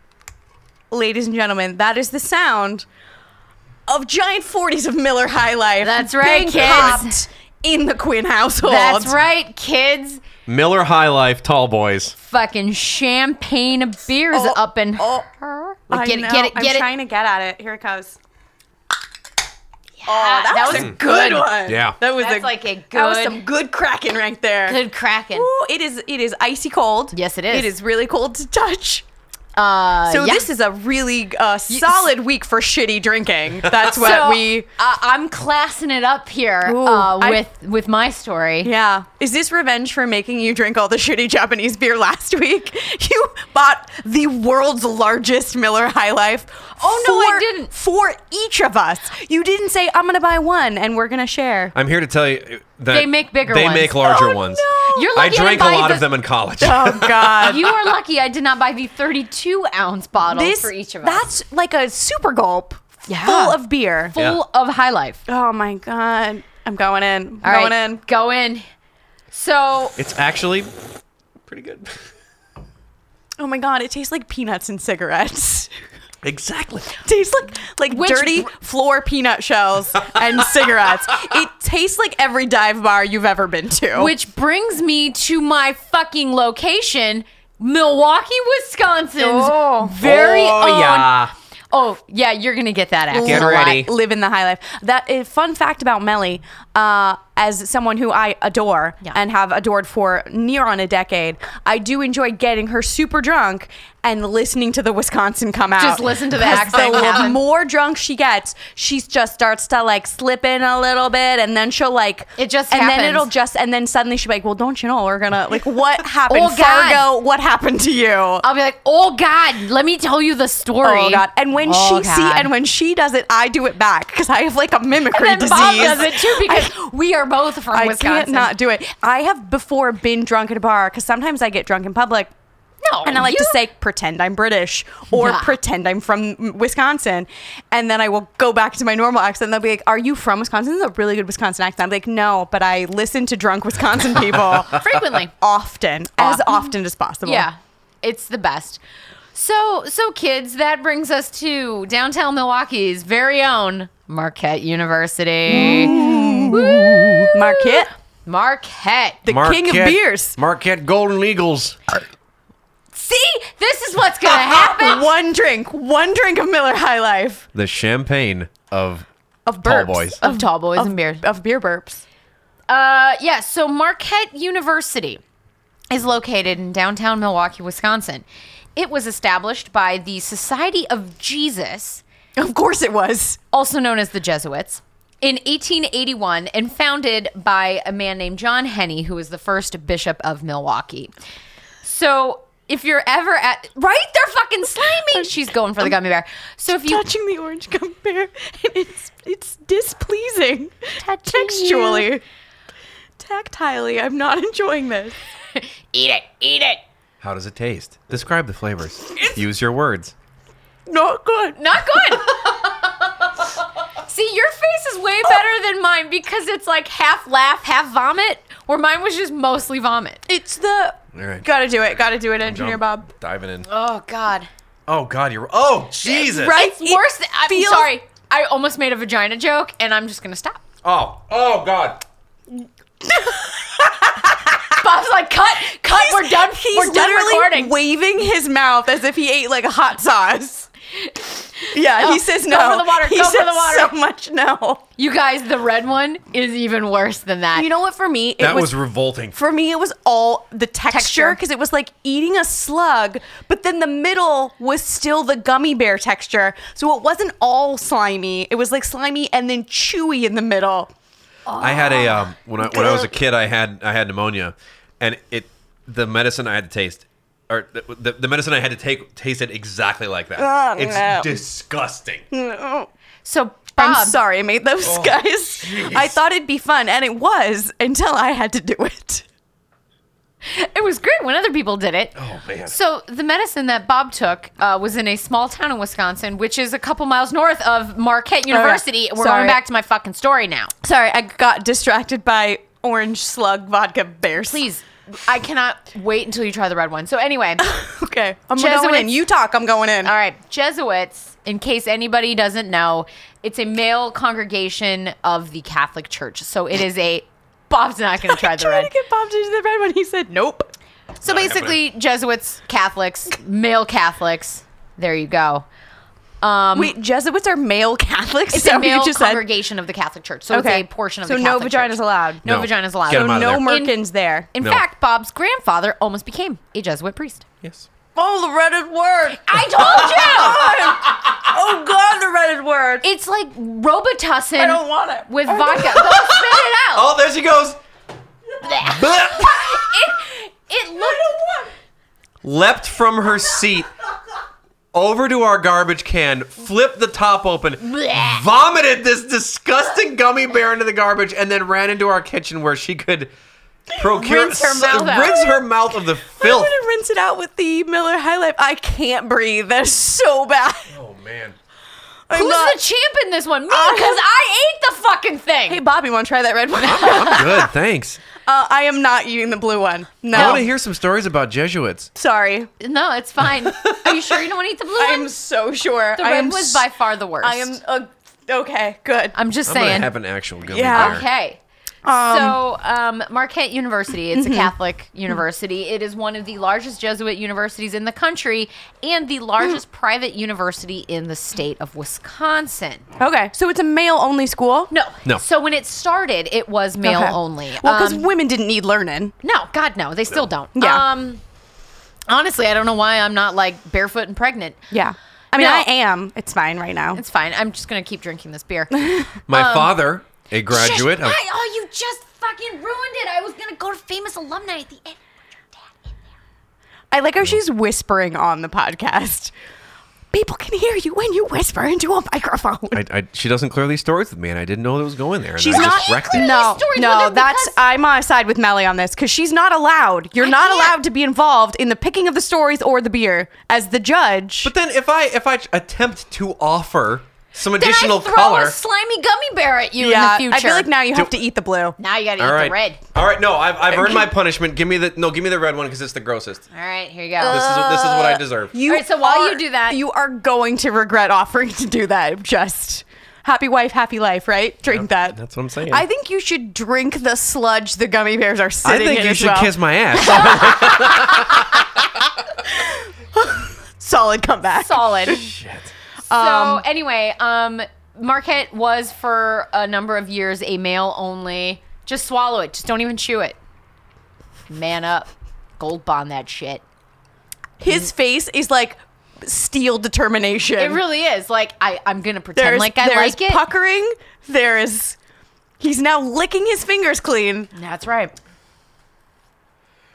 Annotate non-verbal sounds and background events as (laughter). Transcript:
Ladies and gentlemen, that is the sound of giant 40s of Miller High Life. That's right, being kids. popped in the Quinn household. That's right, kids. Miller High Life, tall boys. Fucking champagne of beers Oh, up in oh. her. I Like, get know. it, get it, I'm get it. trying to get at it. Here it comes. Oh, that, was a good one. Yeah. that was That's a, like a That was good- some good cracking right there. Good cracking. Ooh, it is. It is icy cold. Yes, it is. It is really cold to touch. Uh, So yeah. this is a really uh, solid week for shitty drinking. That's what So, we. uh, I'm classing it up here Ooh, uh, I- with with my story. Yeah. Is this revenge for making you drink all the shitty Japanese beer last week? (laughs) You bought the world's largest Miller High Life. Oh, no, I for- didn't. For each of us. You didn't say I'm going to buy one and we're going to share. I'm here to tell you that They make bigger They ones. Oh, make larger ones. You're I lucky didn't drank a buy lot the- of them in (laughs) college. (laughs) Oh (laughs) god. (laughs) You are lucky I did not buy the 32 ounce bottle this for each of us. that's like a super gulp Yeah. full of beer. full of high life. Oh my god. I'm going in. I'm All right, going in. Go in. So It's actually pretty good. Oh my god, it tastes like peanuts and cigarettes. (laughs) (laughs) exactly. tastes like like Which dirty br- floor peanut shells and cigarettes. It tastes like every dive bar you've ever been to. Which brings me to my fucking location, Milwaukee, Wisconsin's Oh. very Oh, own. yeah. Oh yeah, you're gonna get that accent. Get a lot. ready. live in the high life. That a fun fact about Melly, uh, as someone who I adore Yeah. and have adored for near on a decade, I do enjoy getting her super drunk and listening to the Wisconsin come out. Just listen to the 'Cause accent, The Kevin. more drunk she gets, she just starts to like slip in a little bit, and then she'll like It just and happens. then it'll just and then suddenly she'll be like, well, don't you know we're gonna like (laughs) what happened, Oh, God. Fargo? What happened to you? I'll be like, oh god, let me tell you the story. Oh god! And when Oh, she see God. and when she does it, I do it back because I have like a mimicry and then disease. Bob does it too because I, we are both from I can't Wisconsin. not do it. I have before been drunk at a bar because sometimes I get drunk in public. no, And I like to you- say, pretend I'm British or Yeah. pretend I'm from Wisconsin. And then I will go back to my normal accent. And they'll be like, Are you from Wisconsin? This is a really good Wisconsin accent. I'm like, No, but I listen to drunk (laughs) Wisconsin people frequently. often, as often as possible. Yeah, it's the best. So, so kids, that brings us to downtown Milwaukee's very own Marquette University. Woo! Marquette, Marquette. the king of beers. Marquette Golden Eagles. See, this is what's (laughs) gonna happen. one drink, one drink of Miller High Life The champagne of of Tall burps. boys. Of tall boys and beer. of beer burps. Uh, yeah. So Marquette University is located in downtown Milwaukee, Wisconsin. It was established by the Society of Jesus, Of course it was. also known as the Jesuits, in 1881 and founded by a man named John Henney, who was the first bishop of Milwaukee. So if you're ever at right, they're fucking slamming. She's going for the gummy bear. So if you Touching the orange gum bear, (laughs) and it's it's displeasing. Touching Textually, tactilely, I'm not enjoying this. eat it, eat it. How does it taste? Describe the flavors. Use your words. Not good. Not good. See, your face is way better than mine because it's like half laugh, half vomit, where mine was just mostly vomit. It's the All right. gotta do it. Gotta do it, engineer Bob. Diving in. Oh God. Oh God, you're. Oh Jesus. Right? It's It worse. Than, I'm feels- sorry. I almost made a vagina joke, and I'm just gonna stop. Oh. Oh God. Bob's like, cut, cut. we're done. He's we're done literally recording. waving his mouth as if he ate like a hot sauce. Yeah, No, he says go no. for the water, He go for says the water. So much no. you guys, the red one is even worse than that. You know what? For me, it That was, was revolting. for me it was all the texture Texture. because it was like eating a slug but then the middle was still the gummy bear texture so it wasn't all slimy it was like slimy and then chewy in the middle I had a Ah. um, when I when I was a kid, I had I had pneumonia, and it the medicine I had to taste. Or the, the, the medicine I had to take tasted exactly like that. Oh, it's no. Hmm. disgusting. so Bob, i'm sorry i made those guys i thought it'd be fun and it was until i had to do it It was great when other people did it. Oh man. So the medicine that Bob took uh, was in a small town in Wisconsin, which is a couple miles north of Marquette University. We're Oh, Sorry. going back to my fucking story now. sorry i got distracted by orange slug vodka bears Please I cannot wait until you try the red one. So (laughs) anyway, Okay. I'm going in. Jesuits- You talk. I'm going in. all right, Jesuits. In case anybody doesn't know, it's a male congregation of the Catholic Church. So it is a. Bob's not going to (laughs) try I the tried red. to get Bob to do the red one. He said nope. So basically, Jesuits, Catholics, male Catholics. There you go. Um, Wait, Jesuits are male Catholics. it's Is that a what you male just said? congregation of the Catholic Church. So Okay. it's a portion of So the no Catholic vaginas Church. allowed? No, No. vaginas allowed. Get So 'em out of no there. merkins there. In No. fact, Bob's grandfather almost became a Jesuit priest. Yes. Oh, the redded (laughs) word. I told Oh God, the redded word. you! it's like Robitussin I don't want it. with vodka. Don't spit it out. Oh, there she (laughs) goes. It, it looked. Leapt from her seat over to our garbage can, flipped the top open, vomited this disgusting gummy bear into the garbage, and then ran into our kitchen where she could procure Rinse her mouth out. rinse her mouth (laughs) of the I'm filth. gonna rinse it out with the Miller High Life. I can't breathe. That's so bad. Oh man. I'm Who's not- the champ in this one? Me, because I ate the fucking thing. Hey, Bobby, want to try that red one? I'm good, (laughs) thanks. (laughs) Uh, I am not eating the blue one. I want No, to hear some stories about Jesuits. sorry. No, it's fine. Are you sure you don't want to eat the blue (laughs) I one? am so sure. The I red am was s- by far the worst. I am uh, okay. Good. I'm just I'm saying. gonna have an actual gummy Yeah. bear. okay. so, um, Marquette University, mm-hmm. it's a Catholic university. It is one of the largest Jesuit universities in the country and the Mm. largest private university in the state of Wisconsin. okay, so it's a male-only school. No. No. So, when it started, it was male only. Well, because Um, women didn't need learning. No, God, no. They still don't. Yeah. Um, honestly, I don't know why I'm not like barefoot and pregnant. Yeah. I mean, No. I am. It's fine right now. It's fine. I'm just going to keep drinking this beer. My Um, father, a graduate Shush, of I- oh, you just fucking ruined it. I was going to go to famous alumni at the end. I like how she's whispering on the podcast. People can hear you when you whisper into a microphone. (laughs) I, I, she doesn't clear these stories with me, and I didn't know that was going there. and She's I not just wrecked it. no, stories with no. her That's because- I'm on side with Melly on this because she's not allowed. You're I not can't. allowed to be involved in the picking of the stories or the beer as the judge. But then, if I if I attempt to offer some Then additional I throw color, a slimy gummy bear at you yeah, in the future. I feel like now you have to eat the blue. Now you got to eat all right, the red. all right, no, I've, I've (laughs) earned my punishment. Give me the no, give me the red one because it's the grossest. All right, here you go. This is this is what I deserve. You All right, so while Uh, you are- do that- you are going to regret offering to do that. Just happy wife, happy life, right? Drink that. That's what I'm saying. I think you should drink the sludge the gummy bears are I sitting think in you as should well. kiss my ass. (laughs) (laughs) Solid (laughs) comeback. Solid. So anyway, um, Marquette was for a number of years a male only. Just swallow it. Just don't even chew it. Man up. Gold bond that shit. His face is like steel determination. It really is. Like I, I'm gonna pretend there's like I there's like it. puckering. There is. He's now licking his fingers clean. That's right.